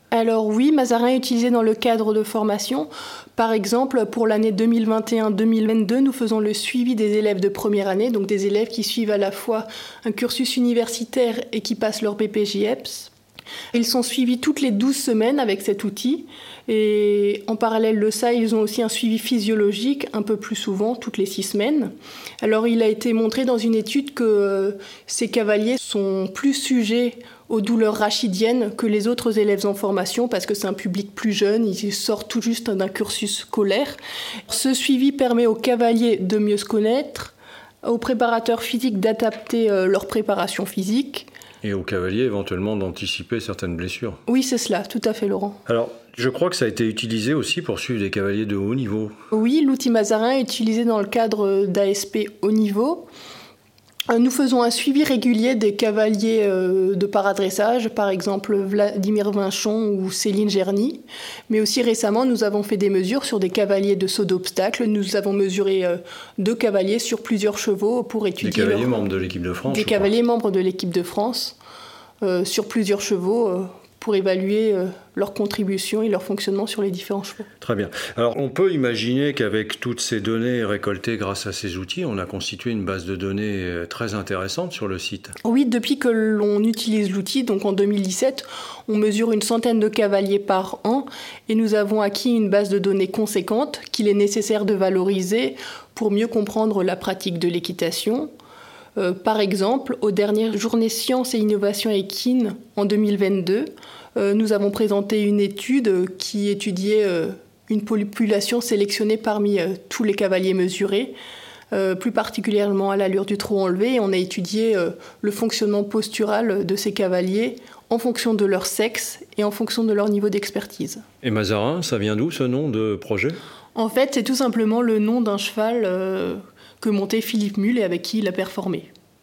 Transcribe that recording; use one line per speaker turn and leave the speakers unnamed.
Alors oui, Mazarin est utilisé dans le cadre de formation. Par exemple, pour l'année 2021-2022, nous faisons le suivi des élèves de première année, donc des élèves qui suivent à la fois un cursus universitaire et qui passent leur BPJEPS. Ils sont suivis toutes les 12 semaines avec cet outil. Et en parallèle de ça, ils ont aussi un suivi physiologique un peu plus souvent, toutes les 6 semaines. Alors il a été montré dans une étude que euh, ces cavaliers sont plus sujets aux douleurs rachidiennes que les autres élèves en formation parce que c'est un public plus jeune, ils sortent tout juste d'un cursus scolaire. Ce suivi permet aux cavaliers de mieux se connaître, aux préparateurs physiques d'adapter euh, leur préparation physique,
et aux cavaliers éventuellement d'anticiper certaines blessures.
Oui, c'est cela, tout à fait, Laurent.
Alors, je crois que ça a été utilisé aussi pour suivre des cavaliers de haut niveau.
Oui, l'outil Mazarin est utilisé dans le cadre d'ASP haut niveau. Euh, nous faisons un suivi régulier des cavaliers euh, de paradressage, par exemple Vladimir Vinchon ou Céline Gerny. Mais aussi récemment, nous avons fait des mesures sur des cavaliers de saut d'obstacle. Nous avons mesuré euh, deux cavaliers sur plusieurs chevaux pour étudier.
Des cavaliers membres de l'équipe de France.
Des cavaliers membres de l'équipe de France sur plusieurs chevaux pour évaluer euh, leur contribution et leur fonctionnement sur les différents chevaux.
Très bien. Alors on peut imaginer qu'avec toutes ces données récoltées grâce à ces outils, on a constitué une base de données euh, très intéressante sur le site.
Oui, depuis que l'on utilise l'outil, donc en 2017, on mesure une centaine de cavaliers par an et nous avons acquis une base de données conséquente qu'il est nécessaire de valoriser pour mieux comprendre la pratique de l'équitation, euh, par exemple, aux dernières journées sciences et innovation équines en 2022, euh, nous avons présenté une étude qui étudiait euh, une population sélectionnée parmi tous les cavaliers mesurés, plus particulièrement à l'allure du trot enlevé. Et on a étudié le fonctionnement postural de ces cavaliers en fonction de leur sexe et en fonction de leur niveau d'expertise.
Et Mazarin, ça vient d'où ce nom de projet?
En fait, c'est tout simplement le nom d'un cheval que montait Philippe Mull et avec qui il a performé.